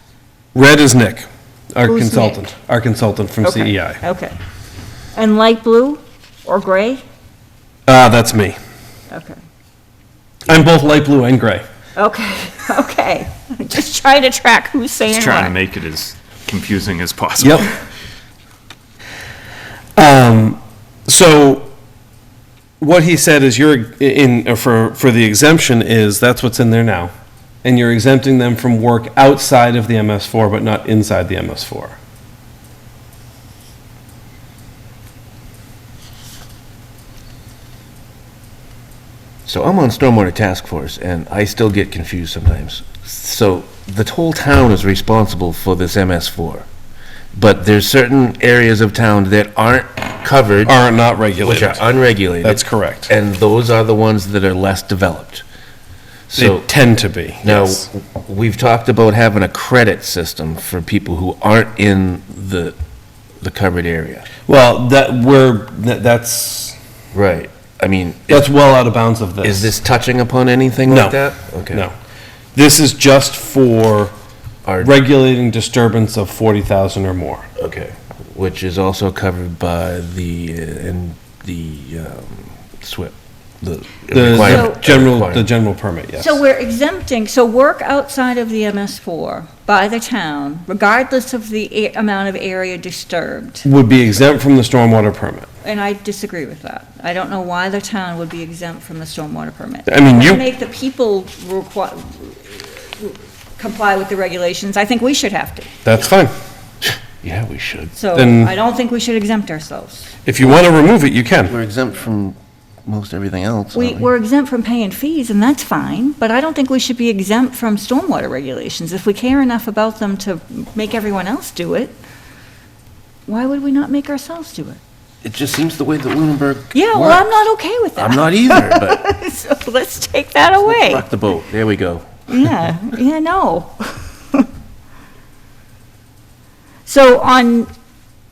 Red is Nick, our Who's Nick? consultant, our consultant from E Okay, E CEI. Okay. And light blue or gray? Ah, that's me. Okay. I'm both light blue and gray. Okay, okay. Just trying to track who's saying Just trying to what. make it as confusing as possible. Yep. Um, so what he said is you're in, uh, for, for the exemption is, that's what's in there now. And you're exempting them from work outside of the MS4, but not inside the MS4. So I'm on Stormwater Task Force, and I still get confused sometimes. So the whole town is responsible for this MS4, but there's certain areas of town that aren't covered, Are not which regulated. are unregulated. That's correct. And those are the ones that are less developed. They So tend to be. now, yes. we've talked about having a credit system for people who aren't in the, the covered area. Well, that, we're, that- that's, Right. I mean, that's well out of bounds of this. is this touching upon anything No. like that? Okay. No. This is just for Our- regulating disturbance of 40,000 or more. Okay. Which is also covered by the, uh, and the um, SWIP. The The- requirement- The general, the requirement. general permit, yes. So we're exempting, so work outside of the MS4 by the town, regardless of the a- amount of area disturbed. Would be exempt from the stormwater permit. And I disagree with that. I don't know why the town would be exempt from the stormwater permit. I mean, you- If we Make the people requi- comply with the regulations, I think we should have to. That's fine. Yeah, we should. So Then- I don't think we should exempt ourselves. If you want to remove it, you can. We're exempt from most everything else. We, aren't we're exempt from paying fees, and that's fine, but I don't think we should be exempt from stormwater regulations. If we care enough about them to make everyone else do it, why would we not make ourselves do it? It just seems the way that Lunenburg. Yeah, well, I'm not okay with that. I'm not either, but So let's take that away. rock the boat. There we go. Yeah, yeah, no. So on